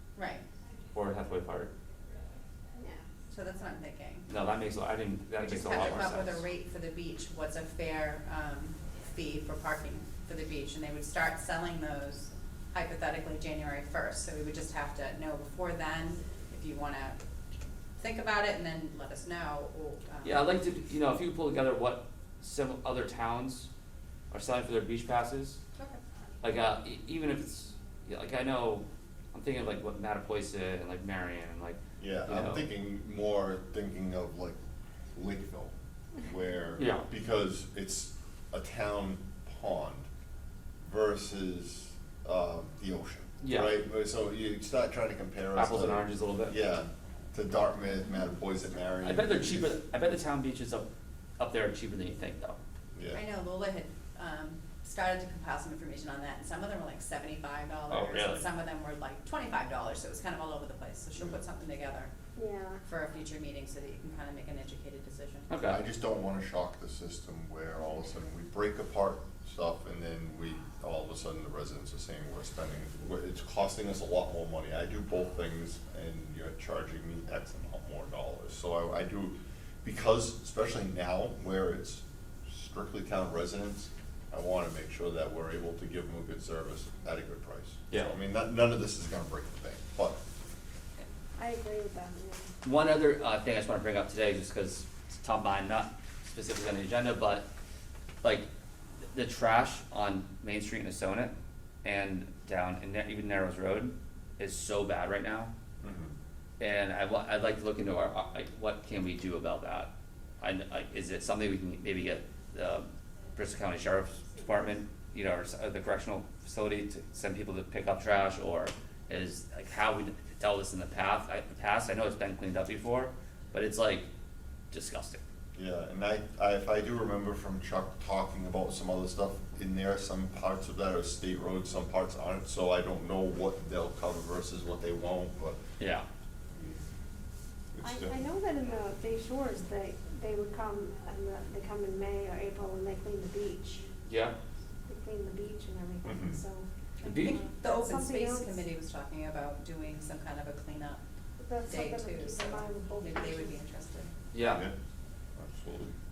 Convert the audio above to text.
Right, or at Hathaway Park. yeah, so that's what I'm thinking. No, that makes, a I didn't, that makes a lot more We sense. just have to come up with a rate for the beach, what's a fair, um, fee for parking for the beach, and they would start selling those hypothetically January first, so we would just have to know before then, if you wanna think about it and then let us know, or, um. Yeah, I'd like to, you know, if you could pull together what some other towns are selling for their beach passes, Okay, like, uh, e- even if it's, yeah, like, I know, I'm thinking of like what Mattapoisett and like Marion and like, Yeah, you know. I'm thinking more thinking of like Lakeville, where Yeah. because it's a town pond versus uh, the ocean, Yeah. right? So you start trying to compare us apples to, and oranges a little bit. Yeah, to Dartmouth, Mattapoisett, Marion. I bet they're cheaper, I bet the town beaches up, up there are cheaper than you think though. Yeah. I know Lola had, um, started to compile some information on that, and some of them were like seventy-five dollars, Oh, really? Mm. and some of them were like twenty-five dollars, so it was kind of all over the place, so she'll put something together Yeah. for a future meeting, so that you can kind of make an educated decision. Okay. I just don't wanna shock the system where all of a sudden we break apart stuff and then we, all of a sudden the residents are saying we're spending, we're- it's costing us a lot more money. I do both things and you're charging me X amount more dollars. So I, I do, because especially now where it's strictly town residents, I wanna make sure that we're able to give them a good service at a good price. Yeah. So, I mean, not, none of this is gonna break the bank, but I agree with that. yeah. One other uh, thing I just want to bring up today, just because it's top of mind, not specifically on the agenda, but like th- the trash on Main Street in Asona and down in Na- even Narrows Road is so bad right now. And I wa- I'd like to look into our, uh, like, what can we do about that? I, kn- like, is it something we can maybe get the Bristol County Sheriff's Department, you know, or s- uh, the correctional facility to send people to pick up trash? Or is, like, how we dealt this in the past, I, the past, I know it's been cleaned up before, but it's like disgusting. Yeah, and I, I, if I do remember from Chuck talking about some other stuff in there, some parts of that are state roads, some parts aren't, so I don't know what they'll cover versus what they won't, but Yeah, it's I, I different. know that in the Bay Shores, they, they would come, and the- they come in May or April and they clean the beach. yeah, They clean the beach and everything, Mhm. so. The I beach- think The That's open something space else. committee was talking about doing some kind of a cleanup That's day something to too, keep so in mind with both maybe they would be beaches. interested. yeah, Absolutely.